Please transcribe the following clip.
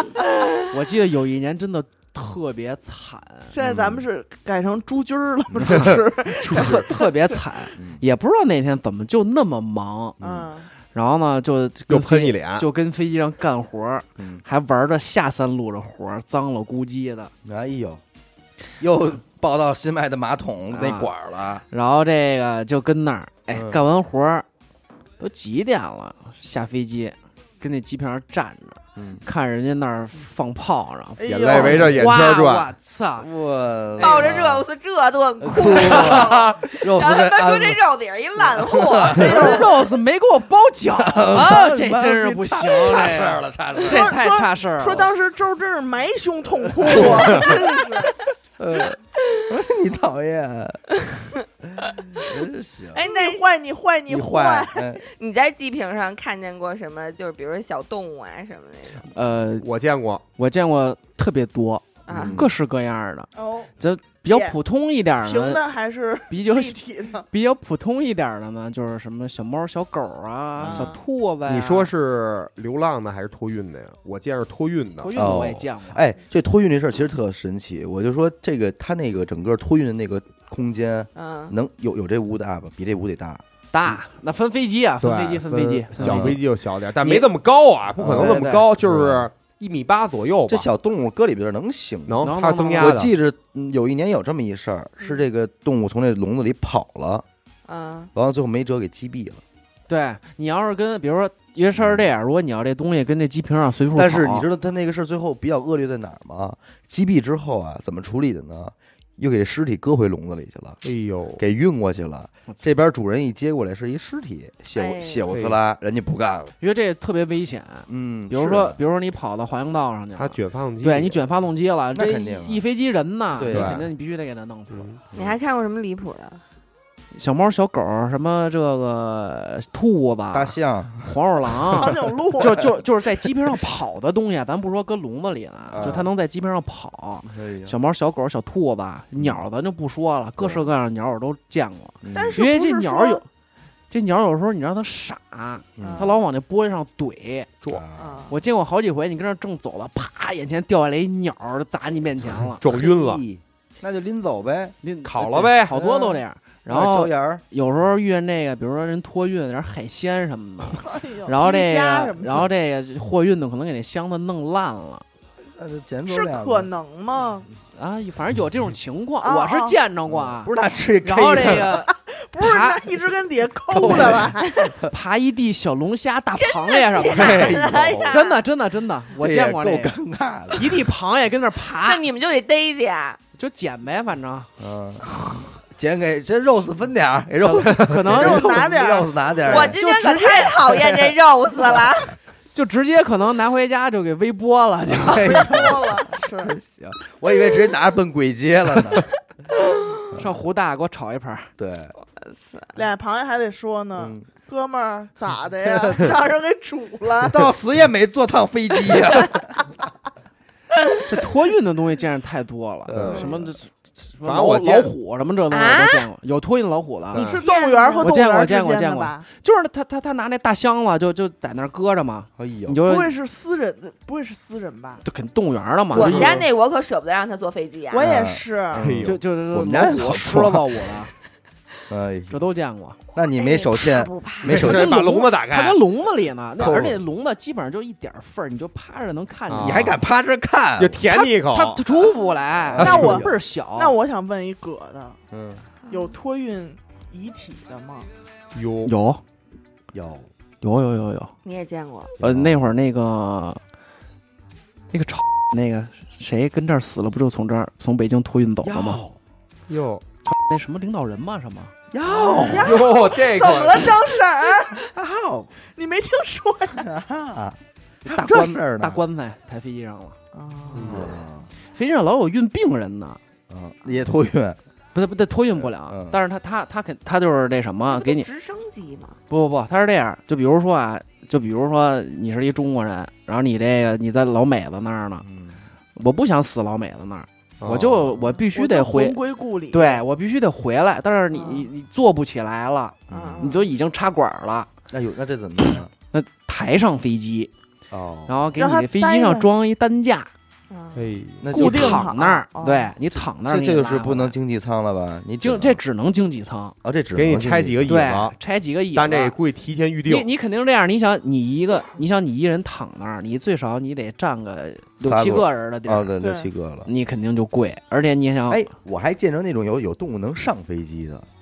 我记得有一年真的特别惨，现在咱们是改成朱军儿了，不是是，特特别惨嗯，也不知道那天怎么就那么忙。嗯，然后呢，就又跟喷飞一脸，就跟飞机上干活儿，嗯还玩着下三路的活儿，脏了咕叽的。哎呦，又抱到新买的马桶那管儿了，然后这个就跟那儿，哎，嗯干完活儿都几点了，下飞机跟那机票上站着，嗯，看人家那儿放炮仗，哎眼呦泪围着眼圈哇转。我操！我抱着 Rose 这顿哭哭，了，肉然后丝他妈说这 Rose 也是一烂货。 哎呦，Rose 没给我包饺子， 这真是不行，差这事儿了，差事这儿说太差事儿了。说当时周真是埋胸痛 哭，啊真是了，你讨厌，真行， 哎，那你坏你坏你坏坏，，哎你在机屏上看见过什么？就是比如说小动物啊什么那种呃，我见过，我见过特别多，啊嗯各式各样的，哦，这比较普通一点平的，的还 是比较立体的？比较普通一点的呢，就是什么小猫、小狗啊，嗯小兔子呀。你说是流浪的还是托运的呀？我见是托运的托。运的我也见过，哎，这托运这事儿其实特神奇，我就说这个他那个整个托运的那个空间，嗯，能有有这屋大吧？比这屋得大，大那分飞机啊，分对飞机，分飞机，小飞飞机。机就小点，但你没这么高啊，不可能对那么对高，就是一米八左右吧这。小动物搁里边能行吗？能，能它能增能压我的。记着嗯有一年有这么一事儿，是这个动物从这笼子里跑了，嗯完了最后没辙给击毙了。对你要是跟，比如说，因为事儿是这样，如果你要这东西跟这机坪上随处但是跑你知道他那个事儿最后比较恶劣在哪儿吗？击毙之后啊，怎么处理的呢？又给尸体搁回笼子里去了，哎呦，给运过去了我。操这边主人一接过来是一尸体，血哎骨血骨撕拉，人家不干了。因为这特别危险。嗯，比如是说，的比如说你跑到华阳道上去它了，卷发动机。对你卷发动机了，那这肯定啊一一飞机人呐，对这啊肯定你必须得给他弄死。嗯，你还看过什么离谱的？小猫、小狗，什么这个兔子、啊大象，黄鼠 狼长，颈鹿嗯 啊就就就是在机坪上跑的东西啊，咱不说搁笼子里呢，啊就它能在机坪上跑。小猫、小狗、小兔子、鸟，咱就不说了，各式各样的鸟我都见过。但是因为这不是鸟有说，这鸟有时候你让它傻，它嗯老往嗯那玻璃上怼。嗯撞啊，我见过好几回，你跟那儿正走了，啪，眼前掉下来一鸟 就砸你面前了，撞晕了，那就拎走呗。拎烤了呗嗯好多都这样。然后椒盐儿，有时候遇见那个，比如说人托运点海鲜什么的，哎呦 然后皮这虾什个么，的然后这个货运的可能给那箱子弄烂了那就呃捡走是两个可能吗？啊，反正有这种情况，啊我是啊见着过啊。不是那吃一然后这这个不是，那一直跟底下抠的 吧？爬一地小龙虾、大螃蟹什么的，哎呦 哎呀真的真的真的，我这见也过够这个，尴尬的。一地螃蟹跟那儿爬那，你们就得逮去啊！就捡呗，反正 嗯，捡给这肉丝分点儿，给 肉可能给肉拿点儿肉丝拿点儿。我今天可太讨厌这肉丝了，就直接可能拿回家就给微波了，就哎呦多了是。行，我以为直接拿着奔鬼街了 呢。上胡大给我炒一盘儿。对，俩螃蟹还得说呢，嗯，哥们 儿咋的呀？让人给煮了到死也没坐趟飞机呀。这托运的东西见着太多了，对什么这什么反正老我见老虎什么这东西我都见过，有托运老虎的嗯，是动物园和我动物见过园我之见过间见的过吧？就是他他他拿那大箱子就就在那儿搁着嘛， 哎呦你，就不会是私人，不会是私人吧？就肯动物园了嘛， 我就们家那我可舍不得让他坐飞机啊我！嗯也是，哎就就是我们家也老老虎说狮子老虎的，哎呦，这都见过。那你没手欠，不哎怕没手它跟欠把笼子打它开跟笼子里呢，那扣而且笼子基本上就一点缝儿，你就趴着能看见啊。你还敢趴这看啊就？舔你一口，它它出啊不来，那它我倍儿小。那我想问一葛的，哦嗯，有托运遗体的吗？有有有有有有有，你也见过，呃，那会儿那个那个吵那个谁跟这儿死了，不就从这儿从北京托运走了吗？有那什么领导人嘛什么？要有这 怎么个了，张婶儿？要你没听说呀？啊！大这棺事儿呢大棺材抬飞机上了，嗯飞机上老有运病人呢。嗯，也托运，不对不对，托运不了，嗯嗯但是他他他肯他就是那什么，啊给你直升机吗？不不不，他是这样，就比如说啊，就比如说你是一中国人，然后你这个你在老美子那儿呢，嗯我不想死老美子那儿，哦哦我就我必须我得就回魂，归故里。对我必须得回来，但是你啊你你坐不起来了，嗯，你都已经插管儿了，那有那这怎么办啊？那抬上飞机，哦，然后给让你他飞待机上着装一担架，嗯哎，那就固你定好躺那儿，哦对你躺那儿这你这也就拉是回不能来经济舱了吧？你只经能这只能经济舱，啊，这只给你能经拆济几个椅对子，，拆几个椅子，但这估计提前预你定，你肯定这样，你想你一个，你想你一人躺那儿，你最少你得占个六仨七左右个人的地啊，儿，对，对六七个了。你肯定就贵。而且你想，哎，我还见着那种有有动物能上飞机的，